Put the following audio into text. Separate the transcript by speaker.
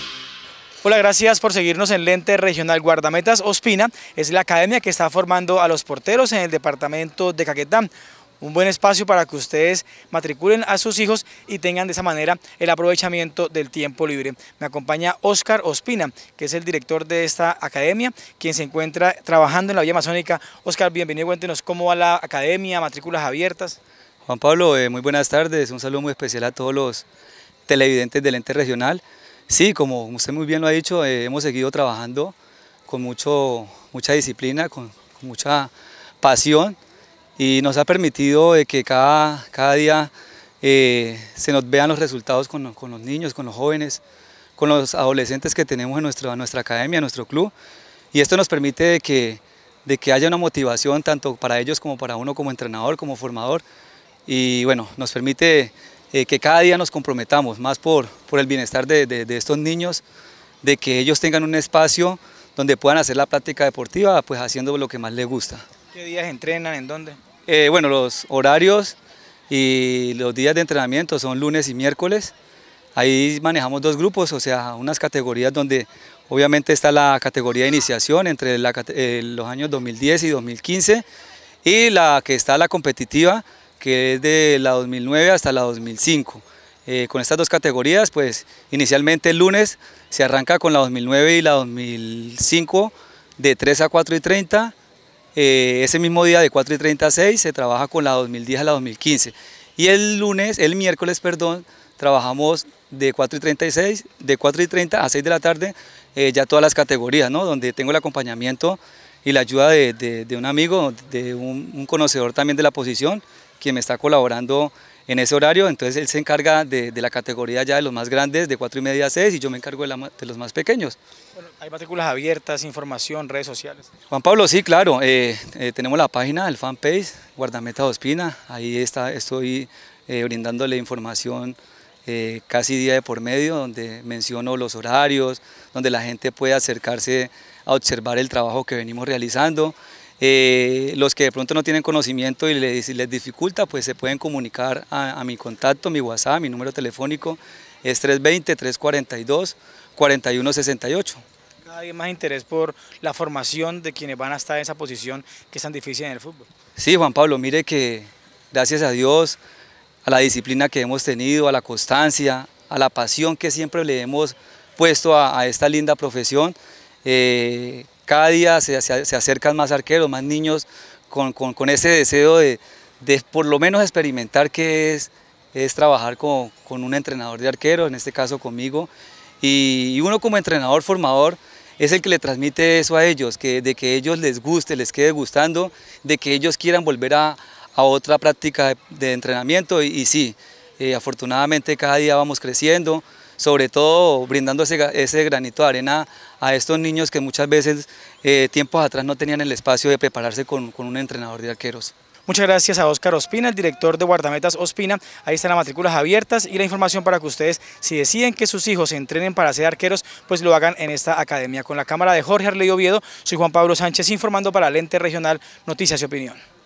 Speaker 1: Hola, gracias por seguirnos en Lente Regional Guardametas Ospina. Es la academia que está formando a los porteros en el departamento de Caquetá un buen espacio para que ustedes matriculen a sus hijos y tengan de esa manera el aprovechamiento del tiempo libre. Me acompaña Oscar Ospina, que es el director de esta academia, quien se encuentra trabajando en la Vía Amazónica. Oscar, bienvenido, cuéntenos cómo va la academia, matrículas abiertas.
Speaker 2: Juan Pablo, eh, muy buenas tardes, un saludo muy especial a todos los televidentes del ente regional. Sí, como usted muy bien lo ha dicho, eh, hemos seguido trabajando con mucho, mucha disciplina, con, con mucha pasión y nos ha permitido que cada, cada día eh, se nos vean los resultados con, los niños, con los jóvenes, con los adolescentes que tenemos en nuestra, nuestra academia, en nuestro club. Y esto nos permite de que, de que haya una motivación tanto para ellos como para uno como entrenador, como formador. Y bueno, nos permite eh, que cada día nos comprometamos más por, por el bienestar de, de, estos niños, de que ellos tengan un espacio donde puedan hacer la práctica deportiva, pues haciendo lo que más les gusta.
Speaker 1: ¿Qué días entrenan? ¿En dónde?
Speaker 2: Eh, bueno, los horarios y los días de entrenamiento son lunes y miércoles. Ahí manejamos dos grupos, o sea, unas categorías donde obviamente está la categoría de iniciación entre eh, los años 2010 y 2015 y la que está la competitiva, que es de la 2009 hasta la 2005. Eh, con estas dos categorías, pues inicialmente el lunes se arranca con la 2009 y la 2005 de 3 a 4 y 30 eh, ese mismo día de 4 y 36 se trabaja con la 2010 a la 2015. Y el lunes, el miércoles, perdón, trabajamos de 4 y 36, de 4 y 30 a 6 de la tarde, eh, ya todas las categorías, ¿no? donde tengo el acompañamiento y la ayuda de, un amigo, de un, un, conocedor también de la posición, quien me está colaborando en ese horario, entonces él se encarga de, la categoría ya de los más grandes, de 4 y media a 6, y yo me encargo de, los más pequeños.
Speaker 1: Bueno, hay matrículas abiertas, información, redes sociales.
Speaker 2: Juan Pablo, sí, claro, eh, eh, tenemos la página, el fanpage, Guardameta Ospina, ahí está, estoy eh, brindándole información casi día de por medio, donde menciono los horarios, donde la gente puede acercarse a observar el trabajo que venimos realizando. Eh, los que de pronto no tienen conocimiento y les, les dificulta, pues se pueden comunicar a, mi contacto, mi WhatsApp, mi número telefónico es 320-342-4168.
Speaker 1: Cada día más interés por la formación de quienes van a estar en esa posición que es tan difícil en el fútbol.
Speaker 2: Sí, Juan Pablo, mire que gracias a Dios, a la disciplina que hemos tenido, a la constancia, a la pasión que siempre le hemos puesto a, esta linda profesión, eh, cada día se, acercan más arqueros, más niños con, ese deseo de, por lo menos experimentar qué es, es trabajar con, un entrenador de arquero, en este caso conmigo, y, uno como entrenador formador es el que le transmite eso a ellos, que, de que ellos les guste, les quede gustando, de que ellos quieran volver a, otra práctica de, entrenamiento y, sí, eh, afortunadamente cada día vamos creciendo, sobre todo brindando ese, granito de arena a estos niños que muchas veces eh, tiempos atrás no tenían el espacio de prepararse con, un entrenador de arqueros.
Speaker 1: Muchas gracias a Óscar Ospina, el director de Guardametas Ospina. Ahí están las matrículas abiertas y la información para que ustedes, si deciden que sus hijos se entrenen para ser arqueros, pues lo hagan en esta academia. Con la cámara de Jorge Arley Oviedo, soy Juan Pablo Sánchez informando para Lente Regional Noticias y Opinión.